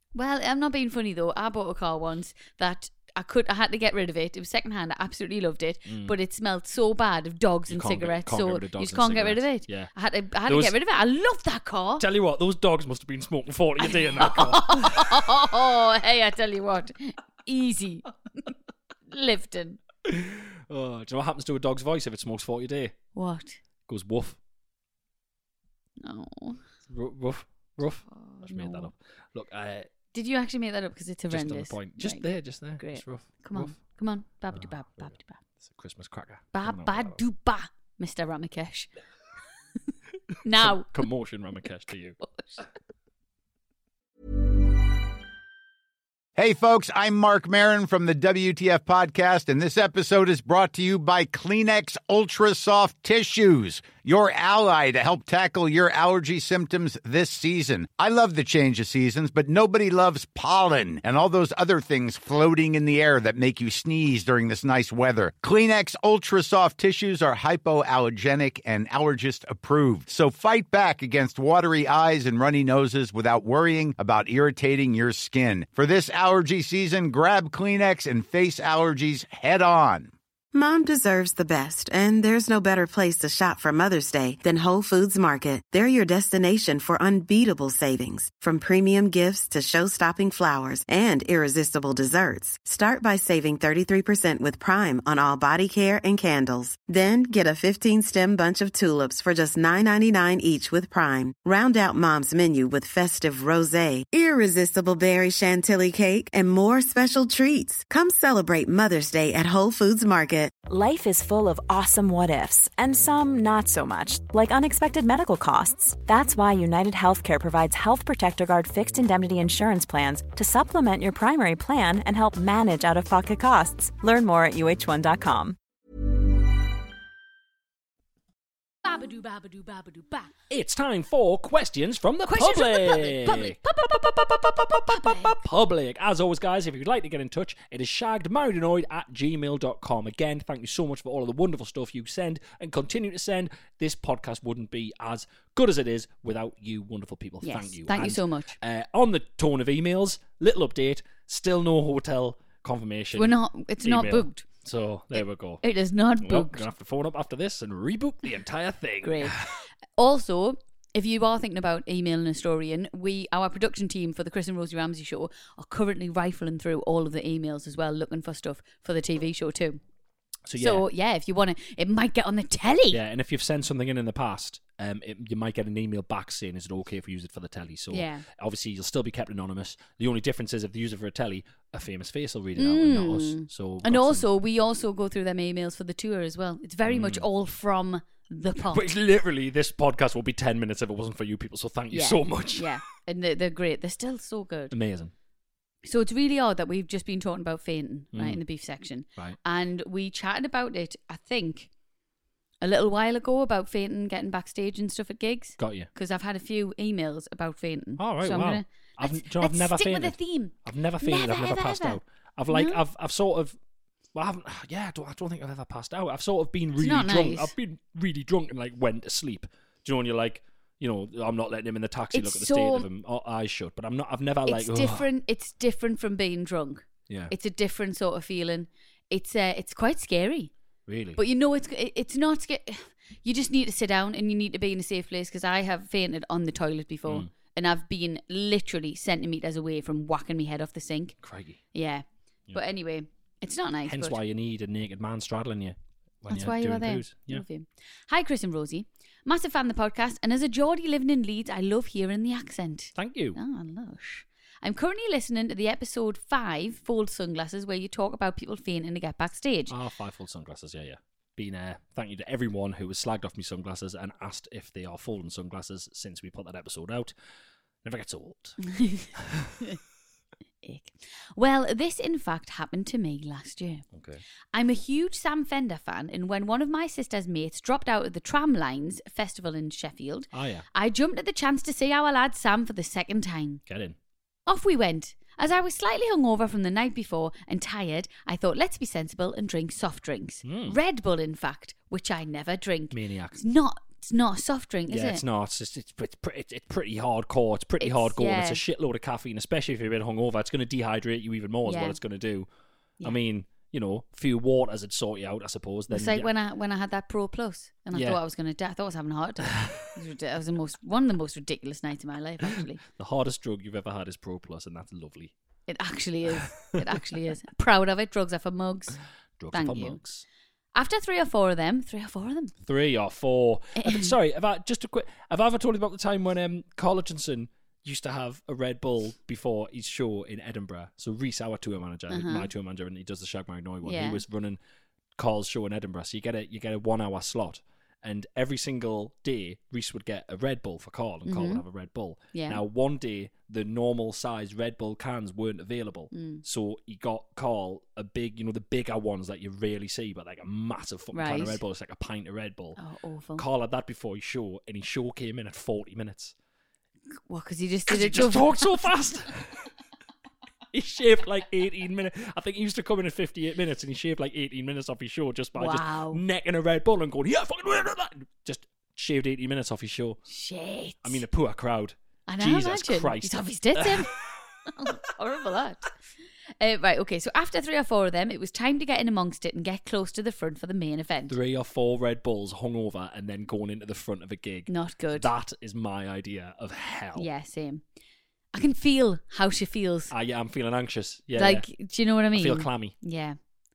well, I'm not being funny though. I bought a car once that. I could. I had to get rid of it. It was secondhand. I absolutely loved it, but it smelled so bad of dogs Mm. You and can't get- cigarettes. can't so get rid of dogs you just and can't get rid of it. cigarettes. Yeah. I had to. I had There to was- get rid of it. I loved that car. Tell you what, those dogs must have been smoking 40 a day in that car. oh, hey, I tell you what, easy, Lifton. oh, do you know what happens to a dog's voice if it smokes 40 a day? It What? goes woof. No. Ru- Ruff. Ruff. Oh, I just made that no. up. Look, uh, Did you actually make that up? Because it's just horrendous. on the point. Just Right. there, just there. Great. Just rough. Come on, rough. come on. Babbity bab, Ah, babbity bab. It's a Christmas cracker. Come Ba ba on, come on. do ba, Mr. Ramakesh. now. Commotion, Ramakesh, to you. Hey, folks, I'm Mark Marin from the WTF Podcast, and this episode is brought to you by Kleenex Ultra Soft Tissues, your ally to help tackle your allergy symptoms this season. I love the change of seasons, but nobody loves pollen and all those other things floating in the air that make you sneeze during this nice weather. Kleenex Ultra Soft Tissues are hypoallergenic and allergist approved, so fight back against watery eyes and runny noses without worrying about irritating your skin. For this allergy season, grab Kleenex and face allergies head on. Mom deserves the best, and there's no better place to shop for Mother's Day than Whole Foods Market. They're your destination for unbeatable savings, from premium gifts to show-stopping flowers and irresistible desserts. Start by saving 33% with Prime on all body care and candles. Then get a 15-stem bunch of tulips for just $9.99 each with Prime. Round out Mom's menu with festive rosé, irresistible berry chantilly cake, and more special treats. Come celebrate Mother's Day at Whole Foods Market. Life is full of awesome what ifs, and some not so much, like unexpected medical costs. That's why United Healthcare provides Health Protector Guard fixed indemnity insurance plans to supplement your primary plan and help manage out of pocket costs. Learn more at uh1.com. Babadoo, babadoo, babadoo, ba. It's time for questions from the Questions from public. the public, public, public. As always, guys, if you'd like to get in touch, it is shaggedmarriedannoyed at gmail.com. Again, thank you so much for all of the wonderful stuff you send and continue to send. This podcast wouldn't be as good as it is without you, wonderful people. Yes, thank you. thank you And, so much. Uh, on the tone of emails, little update, still no hotel confirmation. We're not. It's not email. booked. So there we go. It is not Well, booked. gonna have to phone up after this and rebook the entire thing. Great. also, if you are thinking about emailing a story in, we our production team for the Chris and Rosie Ramsey show are currently rifling through all of the emails as well, looking for stuff for the TV show too. So yeah, so yeah if you want to, it might get on the telly. yeah, and if you've sent something in in the past, um, it, you might get an email back saying, "Is it okay if we use it for the telly?" So Yeah. obviously you'll still be kept anonymous. The only difference is if they use it for a telly, a famous face will read it out and not us. Mm. So we've and got also, we also go through them emails for the tour as well. It's very Mm. much all from the some- pot. which literally this podcast will be ten minutes if it wasn't for you people. So thank you Yeah. so much. Yeah, and they're, they're great. They're still so good. Amazing. So it's really odd that we've just been talking about fainting, right, Mm. in the beef section. Right. And we chatted about it, I think, a little while ago about fainting, getting backstage and stuff at gigs. Got you. Because I've had a few emails about fainting. All right. So I'm wow. gonna- I've, let's- do you know, I've let's never stick fainted. with the theme. I've never fainted. I've never ever, passed ever. out. I've like No? I've I've sort of well I haven't yeah I don't, I don't think I've ever passed out. I've sort of been really not drunk. nice. I've been really drunk and like went to sleep. Do you know when you're like you know I'm not letting him in the taxi. It's look at the so- state of him. Oh, I should, but I'm not. I've never like it's "Ugh." different. It's different from being drunk. Yeah, It's a different sort of feeling. It's uh, it's quite scary. really. But you know, it's it- it's not. sca- You just need to sit down and you need to be in a safe place because I have fainted on the toilet before, Mm. and I've been literally centimeters away from whacking my head off the sink. Crikey. Yeah, but anyway, it's not nice. Hence but why you need a naked man straddling you. When that's you're why you doing are there. Booze. Yeah. Love you. Hi, Chris and Rosie. Massive fan of the podcast, and as a Geordie living in Leeds, I love hearing the accent. Thank you. Ah, lush. I'm currently listening to the episode five, Fold Sunglasses, where you talk about people fainting to get backstage. Ah, five fold sunglasses. Yeah, yeah. Been uh, thank you to everyone who has slagged off me sunglasses and asked if they are folding sunglasses since we put that episode out. Never gets old. Ick. Well, this in fact happened to me last year. Okay. I'm a huge Sam Fender fan, and when one of my sister's mates dropped out of the Tramlines festival in Sheffield, Ah, yeah. I jumped at the chance to see our lad Sam for the second time. Get in. Off we went. As I was slightly hungover from the night before and tired, I thought, let's be sensible and drink soft drinks. Mm. Red Bull, in fact, which I never drink. Maniac. It's not. It's not a soft drink, is yeah, it? it's not. It's just, it's, it's, pre- it's, it's pretty hardcore. It's pretty It's- hardcore. and It's a yeah. shitload of caffeine, especially if you're a bit hungover. It's going to dehydrate you even more, is Yeah. what it's going to do. Yeah. I mean, you know, a few waters would sort you out, I suppose. Then it's like yeah. when I when I had that Pro Plus, and I Yeah. thought I was going to die. I thought I was having a heart attack. It was rid- It was the most one of the most ridiculous nights of my life. Actually, the hardest drug you've ever had is Pro Plus, and that's lovely. it actually is. It actually is. Proud of it. Drugs are for mugs. Drugs Thank for you. mugs. After three or four of them, three or four of them. Three or four. Have- Sorry, have I, just a quick. Have I ever told you about the time when um, Carl Hutchinson used to have a Red Bull before his show in Edinburgh? So Reese, our tour manager, Uh-huh. my tour manager, and he does the Shag Magnoy one. Yeah. He was running Carl's show in Edinburgh. So you get a you get a one hour slot, and every single day Reese would get a Red Bull for Carl, and Carl would have a Red Bull. Mm-hmm. Yeah. Now one day the normal size Red Bull cans weren't available, Mm. so he got Carl a big, you know, the bigger ones that you rarely see, but like a massive fucking can of Right. Red Bull. It's like a pint of Red Bull. Oh, awful. Carl had that before his show, and his show came in at forty minutes. Well, because he just did Because he it. just double- talked so fast. he shaved like 18 minutes. I think he used to come in at 58 minutes and he shaved like 18 minutes off his show just by Wow. just necking a Red Bull and going, yeah, fucking weird. Just shaved 18 minutes off his show. Shit. I mean, a poor crowd. I know, Jesus imagine. Christ. He's off his tits him. Horrible that. Uh, right, okay, so after three or four of them, it was time to get in amongst it and get close to the front for the main event. Three or four Red Bulls hungover and then going into the front of a gig. Not good. That is my idea of hell. Yeah, same. I can feel how she feels. I, yeah, I'm feeling anxious. Yeah. like, yeah. do you know what I mean? feel clammy. Yeah.